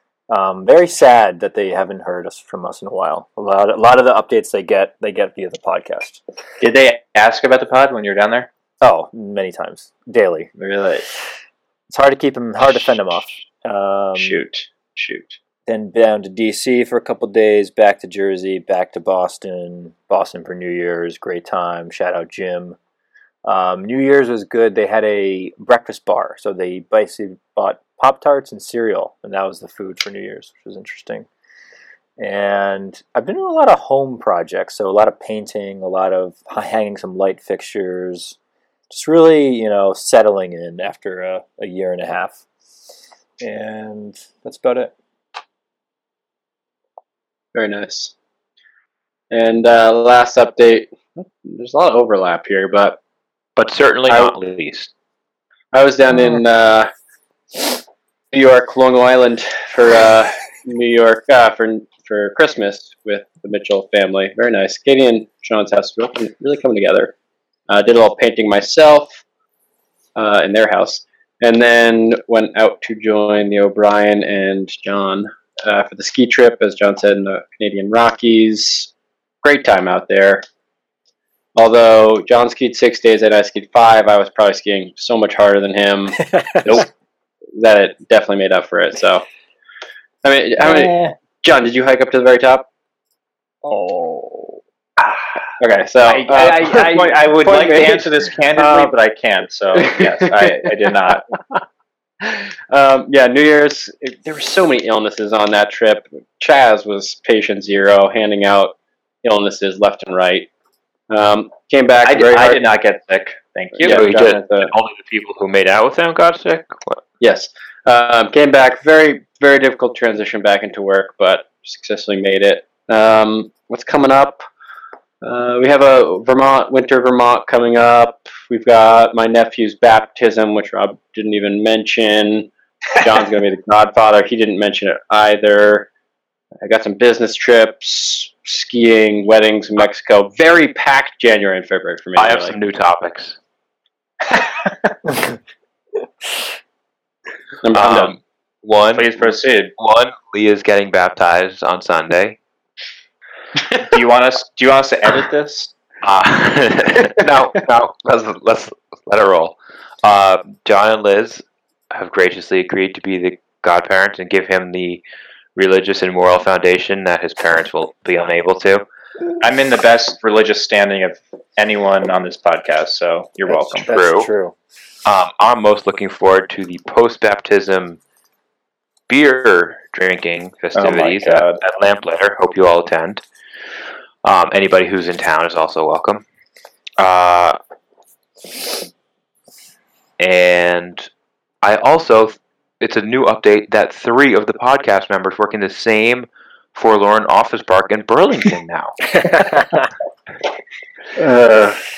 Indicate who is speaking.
Speaker 1: Um, very sad that they haven't heard us from us in a while. A lot, a lot of the updates they get, they get via the podcast.
Speaker 2: Did they ask about the pod when you were down there?
Speaker 1: Oh, many times, daily.
Speaker 2: Really?
Speaker 1: It's hard to keep them, hard to fend them off. Um,
Speaker 2: shoot, shoot.
Speaker 1: then down to DC for a couple days, back to Jersey, back to Boston, Boston for New Year's, great time. Shout out Jim. Um, New Year's was good. They had a breakfast bar, so they basically bought Pop Tarts and cereal, and that was the food for New Year's, which was interesting. And I've been doing a lot of home projects, so a lot of painting, a lot of hanging some light fixtures, just really, you know, settling in after a, a year and a half. And that's about it.
Speaker 3: Very nice. And uh, last update. There's a lot of overlap here, but
Speaker 4: But certainly
Speaker 3: I-
Speaker 4: not least.
Speaker 3: I was down in uh, New York, Long Island for uh, New York uh, for for Christmas with the Mitchell family. Very nice. Katie and Sean's house really, come- really coming together. uh, did a little painting myself uh, in their house, and then went out to join the O'Brien and John uh, for the ski trip, as John said, in the Canadian Rockies. Great time out there. Although John skied six days and I skied five, I was probably skiing so much harder than him Nope. that it definitely made up for it. So, I mean, how many,
Speaker 1: Eh.
Speaker 3: John, did you hike up to the very top?
Speaker 1: Oh.
Speaker 3: Okay, so
Speaker 2: I, I,
Speaker 3: uh,
Speaker 2: I,
Speaker 3: point-
Speaker 2: I Um, would
Speaker 3: point
Speaker 2: like
Speaker 3: made.
Speaker 2: to answer this candidly,
Speaker 3: Uh,
Speaker 2: but I can't. So yes, I, I did not.
Speaker 3: um, yeah, New Year's. It, there were so many illnesses on that trip. Chaz was patient zero, handing out illnesses left and right. Um, came back
Speaker 2: I,
Speaker 3: very
Speaker 2: did, I
Speaker 3: hard.
Speaker 2: did not get sick. Thank you.
Speaker 3: Yeah,
Speaker 4: So he
Speaker 3: John
Speaker 4: did.
Speaker 3: has a-
Speaker 4: Only the people who made out with him got sick? What?
Speaker 3: Yes, um, came back very very difficult transition back into work, but successfully made it. Um, what's coming up? Uh, we have a Vermont winter Vermont coming up. We've got my nephew's baptism, which Rob didn't even mention. John's gonna be the godfather. He didn't mention it either. I got some business trips, skiing, weddings, in Mexico. Very packed January and February for me.
Speaker 4: I have
Speaker 3: really.
Speaker 4: some new topics.
Speaker 3: I'm- I'm done.
Speaker 4: Um, one,
Speaker 2: Please proceed.
Speaker 4: one, Lee is getting baptized on Sunday.
Speaker 2: Do you want us? Do you want us to edit this?
Speaker 4: Uh, no, no, let's, let's let it roll. Uh, John and Liz have graciously agreed to be the godparents and give him the religious and moral foundation that his parents will be unable to.
Speaker 2: I'm in the best religious standing of anyone on this podcast, so you're welcome.
Speaker 1: That's
Speaker 4: True.
Speaker 1: true.
Speaker 4: Um, I'm most looking forward to the post baptism beer drinking festivities at,
Speaker 2: God.
Speaker 4: at Lamplighter. Hope you all attend. Um, anybody who's in town is also welcome. Uh, and I also, it's a new update that three of the podcast members work in the same forlorn office park in Burlington now.